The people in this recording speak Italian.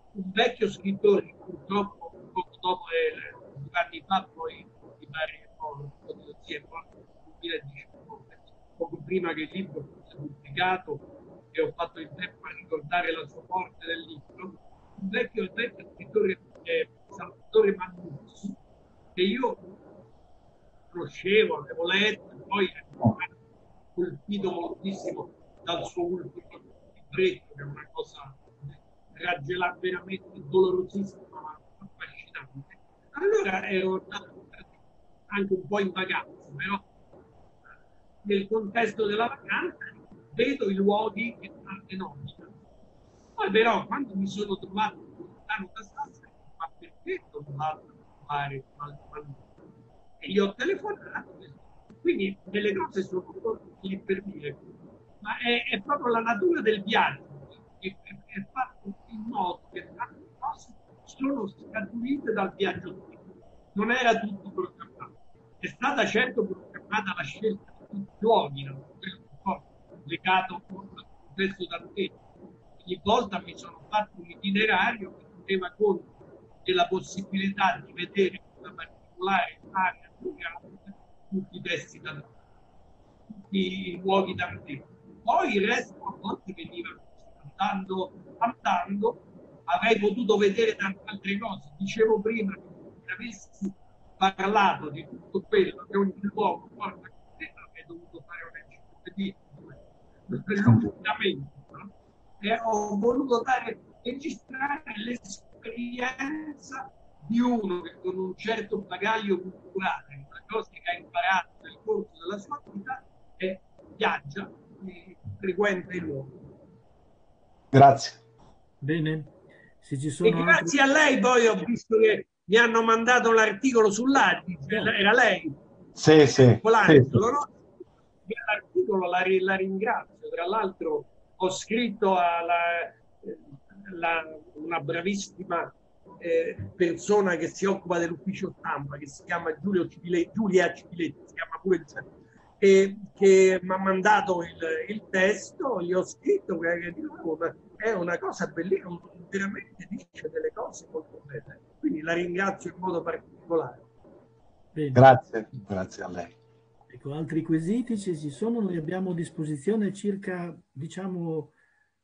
un vecchio scrittore che purtroppo poco dopo è due anni fa poi mi pare prima che il libro fosse pubblicato e ho fatto il tempo a ricordare la sua morte del libro, un vecchio, il vecchio scrittore eh, Salvatore Mannuzzi, che io conoscevo, avevo letto, poi ho colpito moltissimo dal suo ultimo libretto, che è una cosa raggelata veramente dolorosissima, ma affascinante. Allora ero anche un po' in vacanza, però nel contesto della vacanza vedo i luoghi che parte nomina. Poi però quando mi sono trovato lontano da Sassari, ma perché non vado a fare E gli ho telefonato. Quindi delle cose sono lì per dire, ma è, è, proprio la natura del viaggio che è, è fatto in modo che tante cose sono scaturite dal viaggio non era tutto programmato. È stata certo programmata la scelta luoghi, legato con il d'altezza. Ogni volta mi sono fatto un itinerario che teneva conto della possibilità di vedere una particolare area geografica tutti i pezzi da tutti i luoghi d'altezza. Poi il resto a volte veniva andando, andando, avrei potuto vedere tante altre cose. Dicevo prima che avessi parlato di tutto quello che ogni luogo porta dell'orientamento no? e ho voluto dare, registrare l'esperienza di uno che con un certo bagaglio culturale, una cosa che ha imparato nel corso della sua vita, e viaggia e frequenta i luoghi. Grazie. Bene. Se ci sono e grazie altri... a lei poi ho visto che mi hanno mandato l'articolo sull'Adige, era lei? Sì, sì. Colangelo, sì. no? L'articolo la, la, ringrazio. Tra l'altro ho scritto alla, la, una bravissima eh, persona che si occupa dell'ufficio stampa, che si chiama Giulio Cipiletti, Giulia Cipiletti, si chiama pure e, che mi ha mandato il, il, testo, gli ho scritto che è una cosa bellissima, veramente dice delle cose molto belle. Quindi la ringrazio in modo particolare. Bene. Grazie, grazie a lei. Ecco, altri quesiti se ci sono, noi abbiamo a disposizione circa, diciamo,